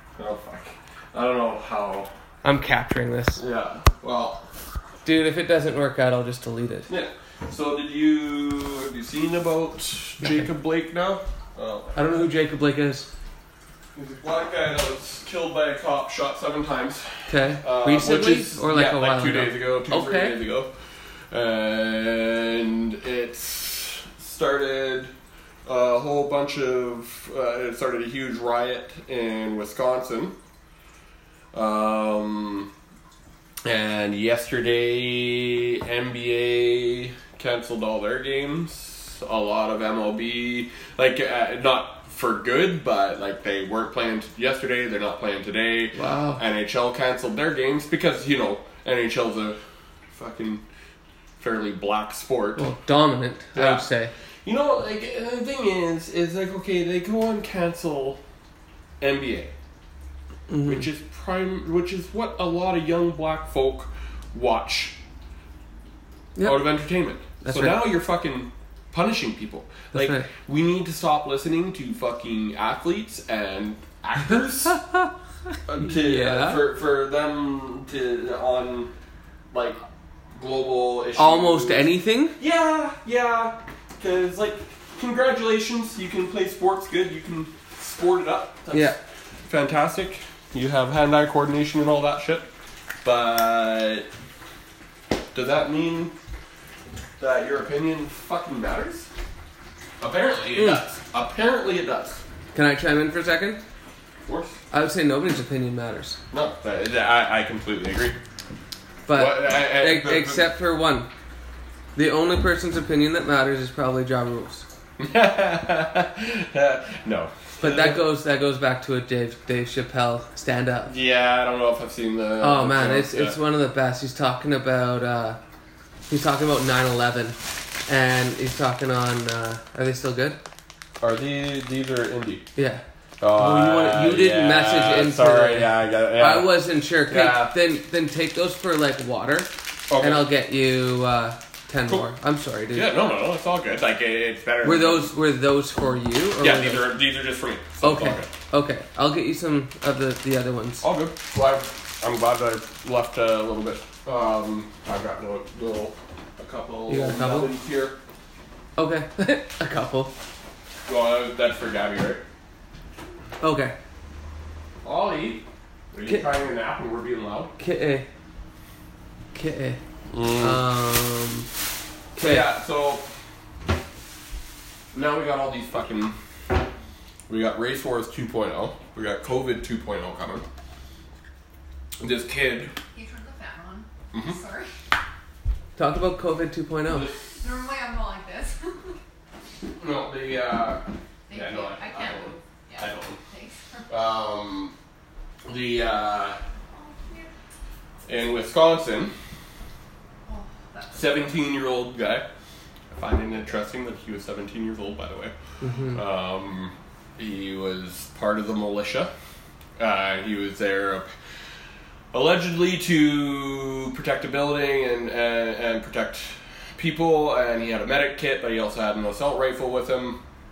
Oh fuck. I don't know how. I'm capturing this. Yeah. Well. Dude, if it doesn't work out, I'll just delete it. Yeah. So did you have you seen about Jacob Blake now? Oh. I don't know who Jacob Blake is. He's a black guy that was killed by a cop, shot seven times. Okay. Uh, Recently? which is, or like yeah, a while like two ago? days ago, two three Okay. days ago, and it started a whole bunch of. Uh, it started a huge riot in Wisconsin. Um, and yesterday, NBA canceled all their games. A lot of MLB, like uh, not for good, but like they weren't playing t- yesterday. They're not playing today. Wow. NHL canceled their games because you know NHL's a fucking fairly black sport. Well, dominant, I Yeah. would say. You know, like and the thing is, is like okay, they go and cancel NBA, Mm-hmm. which is prime, which is what a lot of young black folk watch Yep. out of entertainment. That's so right. now you're fucking punishing people. That's like right. we need to stop listening to fucking athletes and actors uh, to Yeah. for for them to on like global issues. Almost anything? Yeah, yeah. Cause like, congratulations, you can play sports good. You can sport it up. That's Yeah. fantastic. You have hand-eye coordination and all that shit. But does that mean that your opinion fucking matters? Apparently it Mm. does. Apparently it does. Can I chime in for a second? Of course. I would say nobody's opinion matters. No, that- that- I, I completely agree. But, What- I- I- e- the- the- except for one. The only person's opinion that matters is probably Ja Rule's. no. But that goes that goes back to a Dave Dave Chappelle stand up. Yeah, I don't know if I've seen the. Oh the man, film. it's it's Yeah. one of the best. He's talking about uh, he's talking about 9/11, and he's talking on uh, are they still good? Are these these are indie? Yeah, Oh, you wanna- you didn't message into Sorry, it. yeah, I got it. Yeah. I wasn't sure. Okay, Yeah. Then then take those for like water, Okay. and I'll get you uh, ten Cool. more. I'm sorry, dude. Yeah, no, no, no, it's all good. Like it, it's better. Were those were those for you? Or Yeah, were these those- are these are just for Oh. me. So it's Okay, okay. I'll get you some of the the other ones. All good. All good. Well, I- I'm glad that I left uh, a little bit. Um, I've got a little, little a couple. You got a couple? melodies here. Okay, a couple. Well, that- that's for Gabby, right? Okay. Ollie, are you Ki- trying to nap and we're being loud? Kitty. Kitty. Um. So, Okay. Hmm. yeah, so now we got all these fucking. We got Race Wars 2.0. We got COVID 2.0 coming. This kid. You turned the fan on. Mm-hmm. Sorry. Talk about COVID oh. 2.0. Normally I'm not like this. No, the. Uh, Thank Yeah, you. no, I- I, I can't don't- move. Yeah. I don't. Thanks. um, the uh, Oh, here. in Wisconsin, Oh, that's 17 year old guy. I find it interesting that he was 17 years old, by the way. Um, he was part of the militia. Uh, he was there ap- allegedly to protect a building and, and, and protect people, and he had a medic kit, but he also had an assault rifle with him.